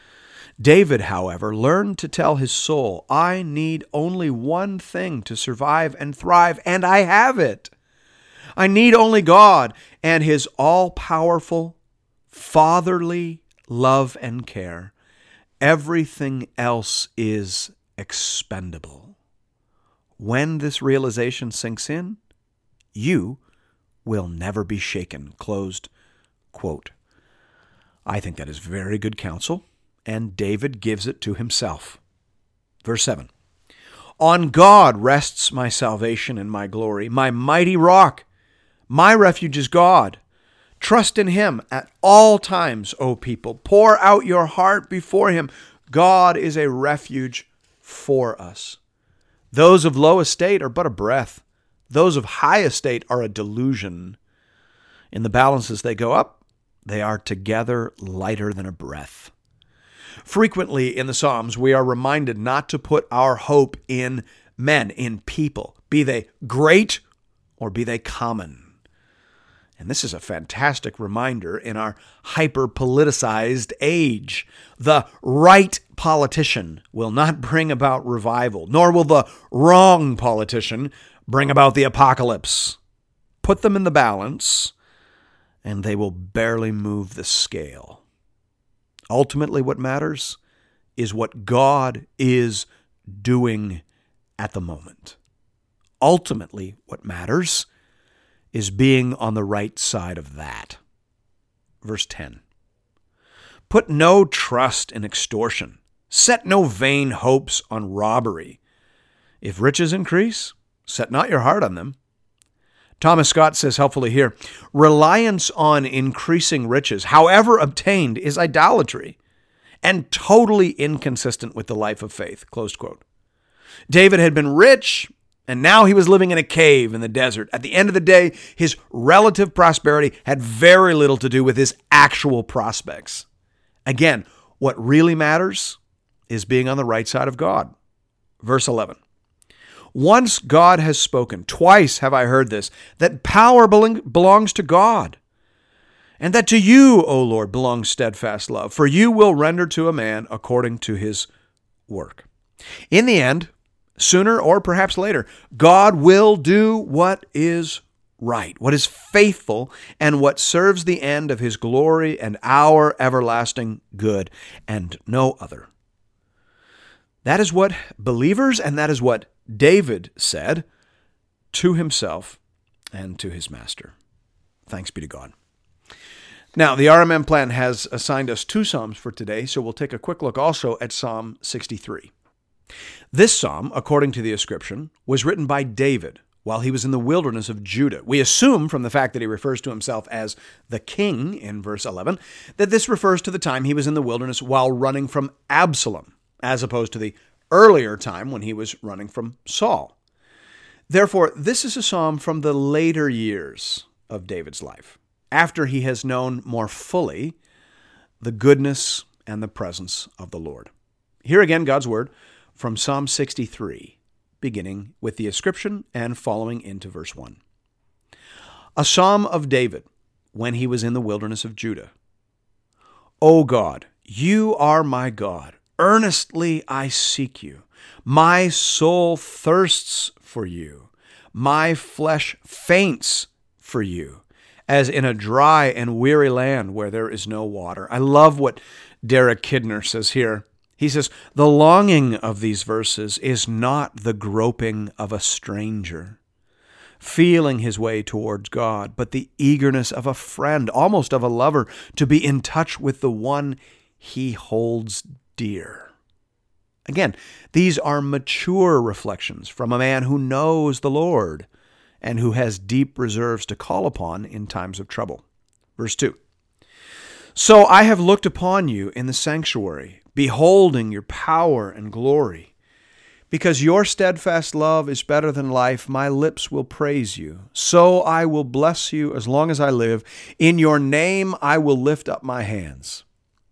David, however, learned to tell his soul, I need only one thing to survive and thrive, and I have it. I need only God and his all powerful, fatherly love and care. Everything else is expendable. When this realization sinks in, you will never be shaken. Closed quote. I think that is very good counsel, and David gives it to himself. Verse 7 On God rests my salvation and my glory, my mighty rock. My refuge is God. Trust in him at all times, O people. Pour out your heart before him. God is a refuge for us. Those of low estate are but a breath, those of high estate are a delusion. In the balances they go up, they are together lighter than a breath. Frequently in the Psalms, we are reminded not to put our hope in men, in people, be they great or be they common. And this is a fantastic reminder in our hyper politicized age. The right politician will not bring about revival, nor will the wrong politician bring about the apocalypse. Put them in the balance, and they will barely move the scale. Ultimately, what matters is what God is doing at the moment. Ultimately, what matters is being on the right side of that. Verse 10 Put no trust in extortion, set no vain hopes on robbery. If riches increase, set not your heart on them. Thomas Scott says helpfully here reliance on increasing riches, however obtained, is idolatry and totally inconsistent with the life of faith. Quote. David had been rich And now he was living in a cave in the desert. At the end of the day, his relative prosperity had very little to do with his actual prospects. Again, what really matters is being on the right side of God. Verse 11. Once God has spoken, twice have I heard this, that power belongs to God, and that to you, O Lord, belongs steadfast love, for you will render to a man according to his work. In the end, sooner or perhaps later, God will do what is right, what is faithful, and what serves the end of his glory and our everlasting good, and no other. That is what believers and that is what David said to himself and to his master. Thanks be to God. Now, the RMM plan has assigned us two Psalms for today, so we'll take a quick look also at Psalm 63. This psalm, according to the ascription, was written by David while he was in the wilderness of Judah. We assume from the fact that he refers to himself as the king in verse 11 that this refers to the time he was in the wilderness while running from Absalom, as opposed to the earlier time when he was running from Saul. Therefore, this is a psalm from the later years of David's life, after he has known more fully the goodness and the presence of the Lord. Here again, God's word from Psalm 63, beginning with the ascription and following into verse 1. A psalm of David when he was in the wilderness of Judah. O God, you are my God. Earnestly I seek you. My soul thirsts for you. My flesh faints for you, as in a dry and weary land where there is no water. I love what Derek Kidner says here. He says, The longing of these verses is not the groping of a stranger, feeling his way towards God, but the eagerness of a friend, almost of a lover, to be in touch with the one he holds dear. Again, these are mature reflections from a man who knows the Lord and who has deep reserves to call upon in times of trouble. Verse 2 So I have looked upon you in the sanctuary, beholding your power and glory. Because your steadfast love is better than life, my lips will praise you. So I will bless you as long as I live. In your name I will lift up my hands.